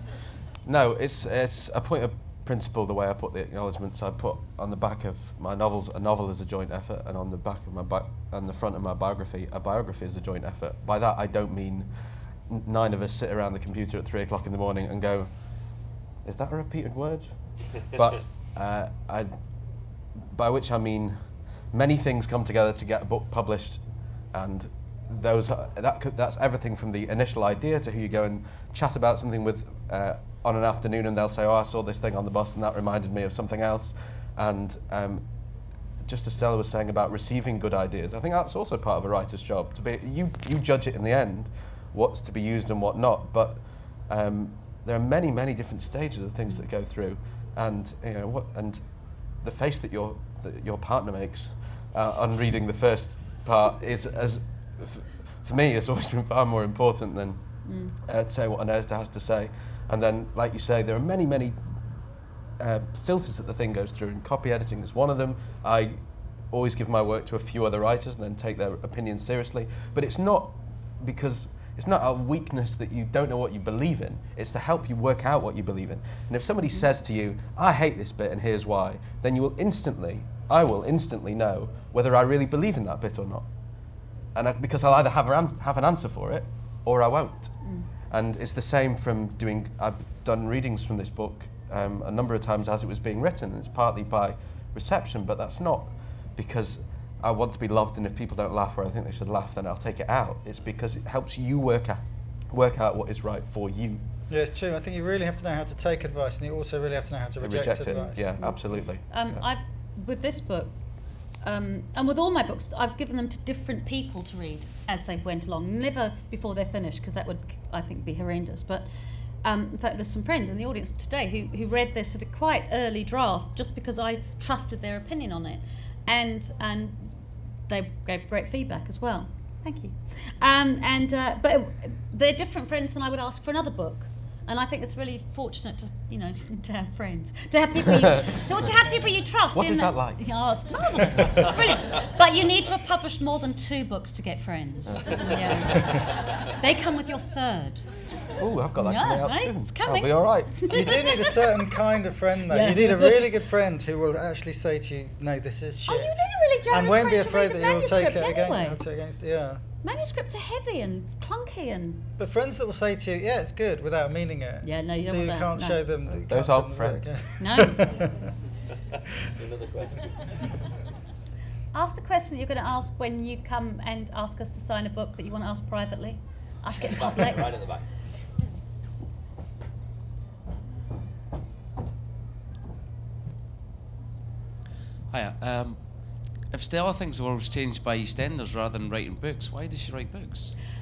No, it's it's a point of principle. The way I put the acknowledgements, I put on the back of my novels, a novel is a joint effort, and on the back of my bi- on the front of my biography, a biography is a joint effort. By that, I don't mean n- nine of us sit around the computer at three o'clock in the morning and go, "Is that a repeated word?" but uh, I, by which I mean many things come together to get a book published, and those are, that could, that's everything from the initial idea to who you go and chat about something with uh, on an afternoon, and they'll say, "Oh, I saw this thing on the bus, and that reminded me of something else," and um, just as Stella was saying about receiving good ideas, I think that's also part of a writer's job. To be you, you judge it in the end, what's to be used and what not. But um, there are many, many different stages of things that go through, and you know what, and the face that your that your partner makes uh, on reading the first part is as f- for me has always been far more important than uh, say what an editor has to say. And then, like you say, there are many, many uh, filters that the thing goes through, and copy editing is one of them. I always give my work to a few other writers and then take their opinions seriously. But it's not because it's not a weakness that you don't know what you believe in. It's to help you work out what you believe in. And if somebody says to you, "I hate this bit and here's why," then you will instantly, I will instantly know whether I really believe in that bit or not. And I, because I'll either have, a, an- have an answer for it or I won't. And it's the same from doing, I've done readings from this book um, a number of times as it was being written. It's partly by reception, but that's not because I want to be loved and if people don't laugh where I think they should laugh, then I'll take it out. It's because it helps you work out, work out what is right for you. yeah, it's true. I think you really have to know how to take advice, and you also really have to know how to and reject, reject it. advice. Yeah, absolutely. Um, Yeah. I've, with this book, um, and with all my books, I've given them to different people to read as they went along. Never before they're finished, because that would, I think, be horrendous. But um, in fact, there's some friends in the audience today who, who read this at a quite early draft just because I trusted their opinion on it. And, and they gave great feedback as well. Thank you. Um, and uh, but they're different friends than I would ask for another book. And I think it's really fortunate to, you know, to have friends, to have people, you, to, to have people you trust. What is that like? Oh, it's marvelous. it's brilliant. But you need to have published more than two books to get friends. yeah. They come with your third. Oh, I've got that Yeah, coming out right, soon. it's I'll be all right. you do need a certain kind of friend, though. Yeah. You need a really good friend who will actually say to you, "No, this is shit," Oh, you need a really generous and won't be friend to afraid read that the he will take it against, anyway. he'll take against. Yeah, Manuscripts are heavy and clunky and but friends that will say to you, "Yeah, it's good," without meaning it. yeah, no, you don't you want can't no. show them. you Those can't aren't them work, friends. yeah. No. So another question. ask the question that you're going to ask when you come and ask us to sign a book that you want to ask privately. Ask it in public. right at the back. Hiya. Um, if Stella thinks the world's changed by EastEnders rather than writing books, why does she write books?